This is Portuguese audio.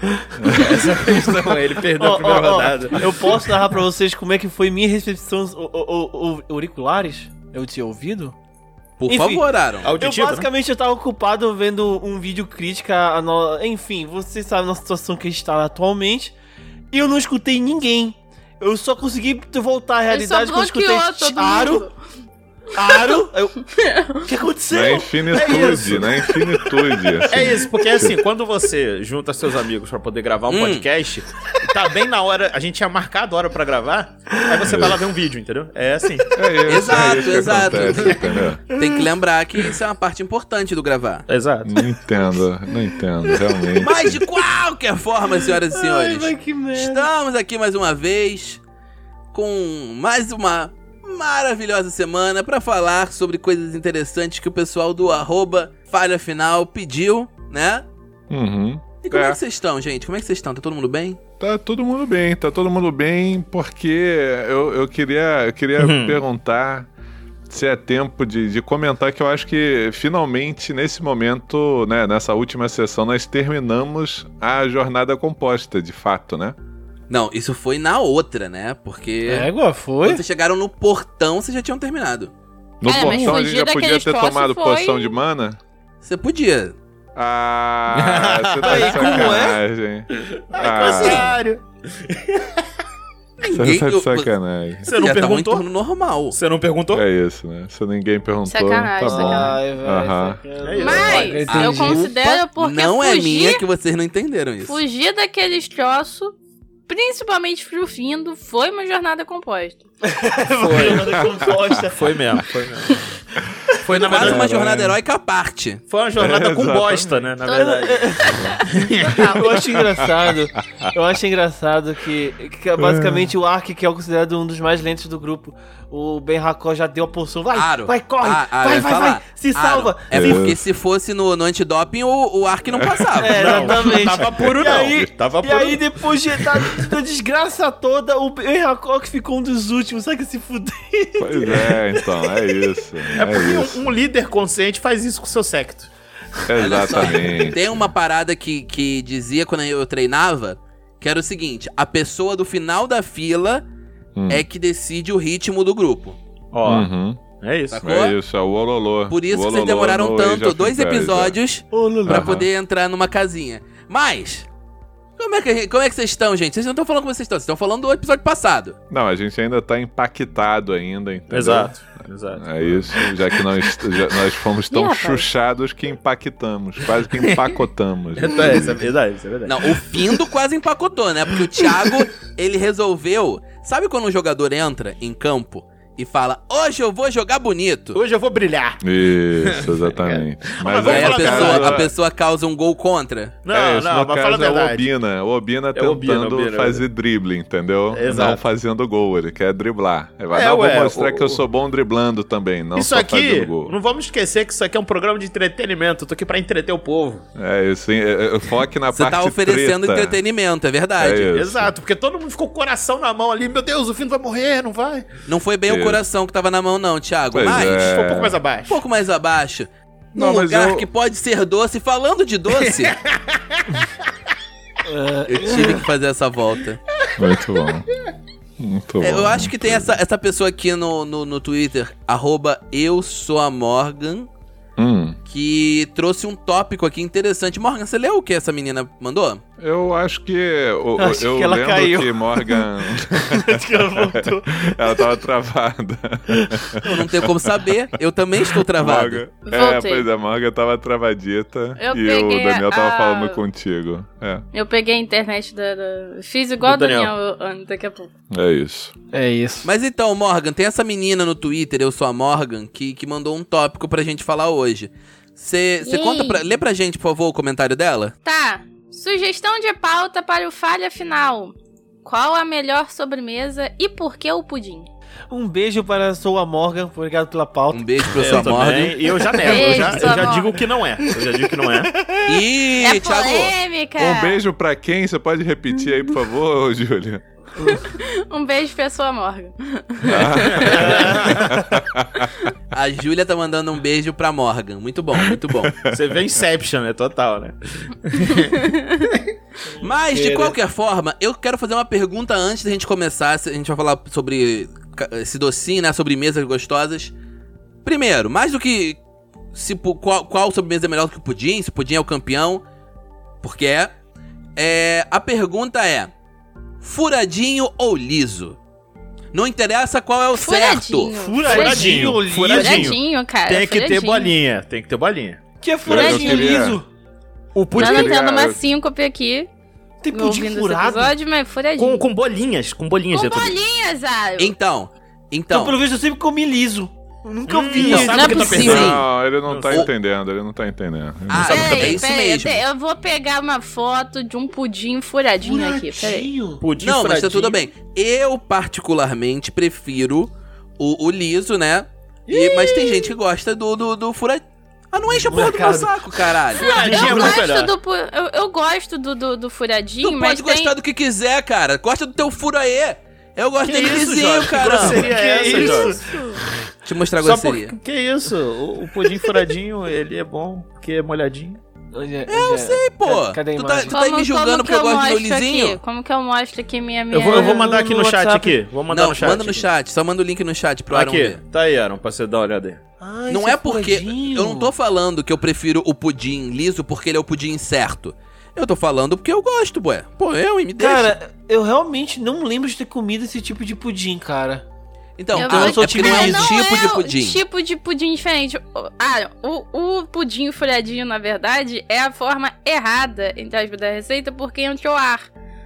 Essa é a questão, ele perdeu Ó, a primeira ó, ó, rodada. eu posso narrar pra vocês como é que foi minha recepção o- o- o- auriculares? Eu tinha ouvido? Por Enfim. favor, Aaron. Auditivo, eu né? basicamente eu tava ocupado vendo um vídeo crítica a no... Enfim, você sabe na situação que a gente tá atualmente. E eu não escutei ninguém. Eu só consegui t- voltar à Ele só realidade quando eu escutei bloqueou todo Aro, mundo. Aro. eu- O que aconteceu? Na É infinitude, isso. na infinitude. assim. É isso, porque assim, quando você junta seus amigos pra poder gravar um Hum. podcast, tá bem na hora, a gente tinha marcado a hora pra gravar, aí você vai lá ver um vídeo, entendeu? É assim. É isso, Exato, é isso que exato. acontece, entendeu? Tem que lembrar que isso é uma parte importante do gravar. Exato. Não entendo, não entendo, realmente. Mas de qualquer forma, senhoras e Ai, senhores, vai que merda. estamos aqui mais uma vez com mais uma maravilhosa semana pra falar sobre coisas interessantes que o pessoal do arroba Falha Final pediu, né? Uhum. E como é, É. que vocês estão, gente? Como é que vocês estão? Tá todo mundo bem? Tá todo mundo bem, tá todo mundo bem, porque eu, eu queria, eu queria Uhum. perguntar se é tempo de, de comentar que eu acho que finalmente, nesse momento, né, nessa última sessão, nós terminamos a jornada composta, de fato, né? Não, isso foi na outra, né? é. Porque Égua, quando foi? vocês chegaram no portão, vocês já tinham terminado. No É, mas portão a gente fugir já daquele podia ter esforço tomado foi- poção de mana? Você podia. Ah, você tá de Aí, como é? sacanagem. Ah, Otário. você tá de sacanagem. Você não já tava em perguntou? turno normal. Você não perguntou? É isso, né? Se ninguém perguntou, tá Sacanagem, bom. sacanagem. Ai, velho, Aham. sacana. É isso. Mas Entendi. eu considero porque não fugir, é minha que vocês não entenderam isso. fugir daqueles troços, principalmente pro findo, foi uma jornada composta. Foi. Foi mesmo, foi mesmo. Foi na Quase verdade uma jornada heróica à parte. Foi É, uma jornada com Exatamente. bosta, né? Na Todo- verdade. Eu acho engraçado. Eu acho engraçado que, que é basicamente o Ark, que é considerado um dos mais lentos do grupo, o Ben Hakor já deu a poção. Vai, Aro. vai, corre! Ah, Aro, vai, eu vai, ia vai! falar. Se Aro, salva! É Se- porque se fosse no, no antidoping, o, o Ark não passava. É, exatamente. tava puro E não. aí- tava E puro aí, depois de, da, da desgraça toda, o Ben Hakor que ficou um dos últimos, sabe que se fuder? Pois é, então, é isso. É, É porque isso. um, um líder consciente faz isso com o seu secto. um- Olha só, Exatamente. Tem um uma parada que, que dizia quando eu treinava, que era o seguinte, a pessoa do final da fila Hum. é que decide o ritmo do grupo. Ó, Uhum. é isso. Sacou? É isso, é o Ololô. Por isso O que vocês Ololô demoraram no Age tanto, of dois Empires, episódios, Ô, Lulu. pra Aham. poder entrar numa casinha. Mas, como é que, a gente- como é que vocês estão, gente? Vocês não estão falando como vocês estão, vocês estão falando do episódio passado. é. Não, a gente ainda tá impactado ainda, entendeu? Exato, exato. É isso, já que nós, já- nós fomos tão Ih, rapaz. chuchados que impactamos, quase que empacotamos. Então, é, isso é verdade, isso é verdade. Não, o Findo quase empacotou, né? Porque o Thiago, ele resolveu... Sabe quando um jogador entra em campo e fala, hoje eu vou jogar bonito? Hoje eu vou brilhar. Isso, exatamente. Mas, é vamos Aí aí a no falar pessoa, caso- a pessoa causa um gol contra. Não, é, isso, não, no mas fala a caso é o verdade. Obina. O Obina É o tentando Obina, Obina, fazer drible, entendeu? Exato. Não fazendo gol, ele quer driblar. Ele vai, É, não, ué, vou mostrar o- que eu sou bom driblando também, não isso só aqui, fazendo gol. não vamos esquecer que isso aqui é um programa de entretenimento. Eu tô aqui pra entreter o povo. É isso, hein? É, é, foque na Você parte tá oferecendo treta. entretenimento, é verdade. É isso. Exato, porque todo mundo ficou com o coração na mão ali. Meu Deus, o Fino vai morrer, não vai? Não foi bem Isso. o É. coração que tava na mão, não, Thiago. Pois mas, é. Ficou um pouco mais um abaixo. pouco mais abaixo, Não, num mas lugar eu- que pode ser doce. Falando de doce, eu tive que fazer essa volta. Muito bom. Muito É, bom. eu acho que tem essa, essa pessoa aqui no, no, no Twitter, arroba eu sou a Morgan, Hum. que trouxe um tópico aqui interessante. Morgan, você leu o que essa menina mandou? Eu acho que. o- Acho eu que ela lembro caiu. que Morgan. que ela voltou. ela tava travada. Eu não tenho como saber, eu também estou travado. Morgan. É, Voltei. pois é, Morgan tava travadita. Eu e peguei o Daniel tava a- falando contigo. É, Eu peguei a internet da. da- Fiz igual o Do Daniel. Daniel, Ana, daqui a pouco. é isso. É isso. Mas então, Morgan, tem essa menina no Twitter, eu sou a Morgan, que, que mandou um tópico pra gente falar hoje. Você Yay. conta pra. Lê pra gente, por favor, o comentário dela? Tá. Sugestão de pauta para o falha final. Qual a melhor sobremesa e por que o pudim? Um beijo para a Soa Morgan. Obrigado pela pauta. Um beijo pra Eu sua Morgan. também. E eu já nego, eu Beijo, já, eu sua já Morgan. digo que não é. Eu já digo que não é. Ih, é Thiago! polêmica! Um beijo pra quem? Você pode repetir aí, por favor, Júlia? Um beijo, pessoa Morgan. A Júlia tá mandando um beijo pra Morgan. Muito bom, muito bom. Você vê Inception, é total, né? Mas, de qualquer forma, eu quero fazer uma pergunta antes da gente começar. se A gente vai falar sobre ca- esse docinho, né? Sobremesas gostosas. Primeiro, mais do que se, pu- qual, qual sobremesa é melhor do que o pudim, se o pudim é o campeão, porque é. é, a pergunta é: furadinho ou liso? Não interessa qual é o certo. Furadinho. Furadinho, Furadinho, liso. furadinho. Furadinho, cara. Tem que ter furadinho. bolinha, tem que ter bolinha. Que é furadinho Eu queria- liso. O Nós pudim não Pudim. tendo uma síncope aqui, Tem pudim ouvindo esse furado. episódio, mas furadinho. com, com bolinhas, com bolinhas Com dentro dele. bolinhas, Zayo. Então, Então, então. pelo visto, eu sempre comi liso. Eu nunca Hum, vi. não, esse- sabe Não o que é eu tô possível. Não, pensando? ele não tá O- entendendo, ele não tá entendendo. Ele não Ah, sabe o que é Peraí, isso peraí, eu, mesmo. te- eu vou pegar uma foto de um pudim furadinho aqui, peraí. Furadinho. Pudim Não, mas tá furadinho. tudo bem. Eu, particularmente, prefiro o, o liso, né? E- mas tem gente que gosta do, do, do fura- Ah, não enche a porra do meu Molecada. saco, caralho. Furadinho é Eu muito gosto melhor. do, pu- eu, eu gosto do, do, do furadinho, Tu mas pode tem... gostar do que quiser, cara. Gosta do teu furaê. Eu gosto Que dele isso, lisinho, Jorge? cara. Grosseria é Que essa, isso? Jorge? Deixa eu mostrar a Só por... grosseria. Que isso? O, o pudim furadinho, ele é bom, porque é molhadinho. Onde é- onde é? Ei, pô. Cadê- cadê a tu tá, imagem? tu tá me julgando porque eu gosto do meu mostro lisinho? Aqui? Como que eu mostro aqui minha... minha... Eu vou, eu vou no- mandar aqui no no, chat WhatsApp. aqui. Vou mandar não, no chat. manda no aqui. chat. Só manda o link no chat pro Aaron Aqui, ver. tá aí, Aaron, pra você dar uma olhada aí. Ah, Não esse é porque. furadinho. Eu não tô falando que eu prefiro o pudim liso porque ele é o pudim certo. Eu tô falando porque eu gosto, ué. Pô, eu e me deixa. Cara, eu realmente não lembro de ter comido esse tipo de pudim, cara. então, Eu eu vou- é porque não é Cara, um tipo é de o pudim. tipo de pudim diferente. O- Ah, o, o pudim furadinho, na verdade, é a forma errada, entre aspas, da receita, porque entra o ar.